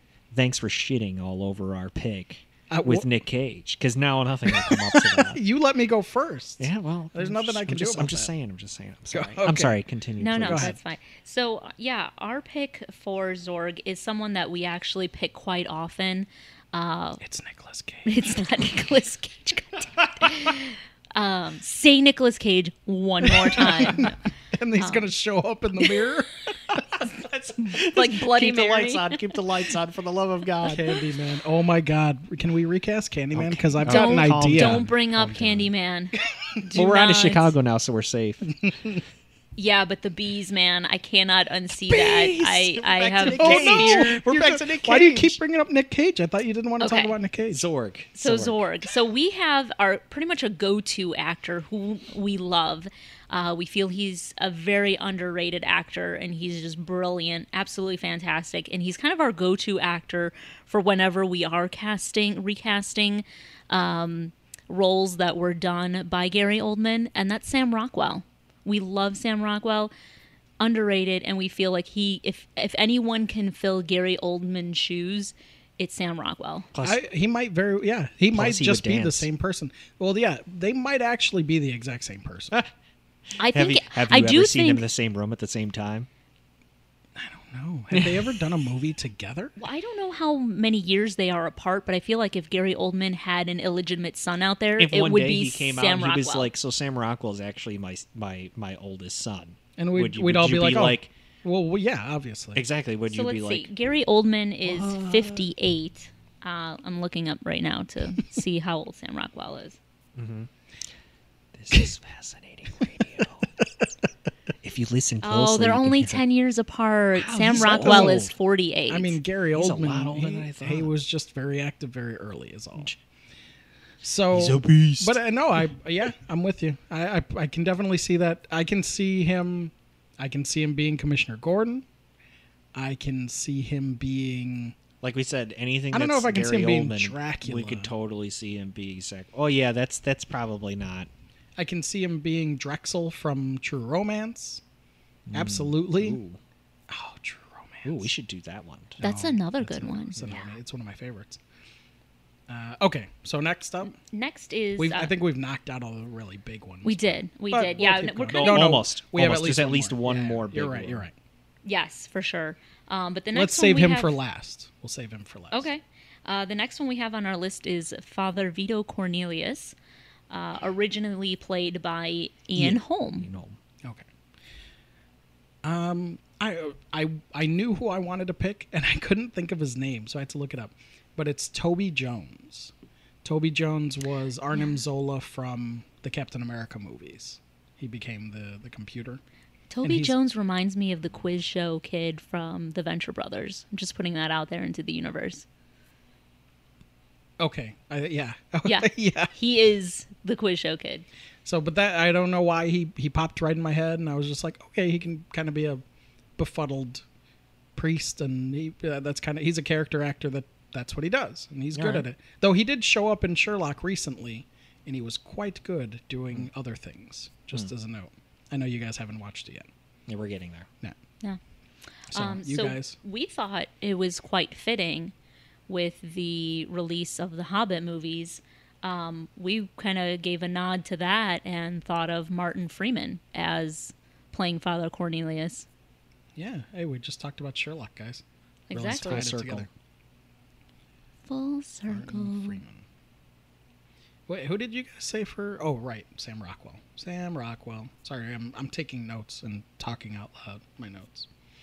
thanks for shitting all over our pick Uh, with wh- Nick Cage, because now nothing will come up to that. You let me go first. Yeah, well, There's I'm nothing just- I can I'm do just, about I'm just that. saying. I'm just saying. I'm Go- sorry. I'm sorry. Continue. No, please. no, Go ahead. that's fine. So yeah, our pick for Zorg is someone that we actually pick quite often. Uh, It's Nicolas Cage. it's not Nicolas Cage. um, say Nicolas Cage one more time, and he's gonna show up in the mirror. That's like Bloody Keep the lights on. Keep the lights on for the love of God. Candyman. Oh my God! Can we recast Candyman? Okay. Because I've Oh, got an idea. Don't bring up Calm down. Candyman. Do Well, we're out of. Chicago now, so we're safe. Yeah, but the bees, man, I cannot unsee that. I I back to have Nick Oh no! We're You're back to Nick Cage. Why do you keep bringing up Nick Cage? I thought you didn't want to talk about Nick Cage. Zorg. So Zorg. So we have our pretty much a go-to actor who we love. Uh, we feel he's a very underrated actor, and he's just brilliant, absolutely fantastic. And he's kind of our go-to actor for whenever we are casting, recasting um, roles that were done by Gary Oldman, and that's Sam Rockwell. We love Sam Rockwell, underrated, and we feel like he, if if anyone can fill Gary Oldman's shoes, it's Sam Rockwell. Plus, I, he might very yeah he might he just would be the same person. Well, yeah, they might actually be the exact same person. I have think you, have you I ever do seen think them in the same room at the same time? I don't know. have they ever done a movie together? Well, I don't know how many years they are apart, but I feel like if Gary Oldman had an illegitimate son out there, If it one would day be he came Sam out, and Rockwell. he was like, "So Sam Rockwell is actually my my my oldest son," And we'd, Would you- we'd would all you be like, oh, like, well, well, yeah, obviously. exactly? Would so you let's be see. like, Gary Oldman is 58. Uh, I'm looking up right now to see how old Sam Rockwell is. "This is fascinating radio"? If you listen closely, Oh, they're only hear- 10 years apart. Wow, Sam Rockwell old. is 48. I mean, Gary He's a Oldman, lot older he, than I he was just very active very early, is all. So, He's a beast. but uh, no, I yeah, I'm with you. I, I I can definitely see that. I can see him. I can see him being Commissioner Gordon. I can see him being. Like we said, anything. I don't know if I can see Gary him being Oldman, Dracula. We could totally see him being Zac. Oh yeah, that's that's probably not. I can see him being Drexl from True Romance. Absolutely. Mm. Ooh, Oh, True Romance. ooh, we should do that one. That's No, another that's good a- one. It's, another- Yeah. it's one of my favorites. Uh, okay, so next up, Next is. we've, uh, I think we've knocked out all the really big ones. we did. We But did. we'll Yeah. keep we're going. kind No, of, no, almost. We have at Almost. least There's at least more. one Yeah, more You're right. one. You're right. Yes, for sure. Um, but the next Let's one save we him have- for last. We'll save him for last. Okay. Uh, the next one we have on our list is Father Vito Cornelius, uh, originally played by Ian Holm. You know, Okay. Um, I I I knew who I wanted to pick, and I couldn't think of his name, so I had to look it up. But it's Toby Jones. Toby Jones was Arnim Zola from the Captain America movies. He became the the computer. Toby Jones reminds me of the quiz show kid from the Venture Brothers. I'm just putting that out there into the universe. Okay. I, yeah. Yeah. yeah. He is the quiz show kid. So, but that I don't know why he he popped right in my head, and I was just like, okay, he can kind of be a befuddled priest, and he uh, that's kind of he's a character actor that that's what he does, and he's good at it. Though he did show up in Sherlock recently, and he was quite good doing other things. Just as a note, I know you guys haven't watched it yet. yeah, we're getting there. Yeah. Yeah. So um, you so guys, we thought it was quite fitting with the release of the Hobbit movies. Um, we kind of gave a nod to that and thought of Martin Freeman as playing Father Cornelius. yeah. Hey, we just talked about Sherlock, guys. Really Exactly. tied it Full circle. together. Full Martin circle. Freeman. Wait, who did you guys say for? Oh, right, Sam Rockwell. Sam Rockwell. Sorry, I'm I'm taking notes and talking out loud. My notes.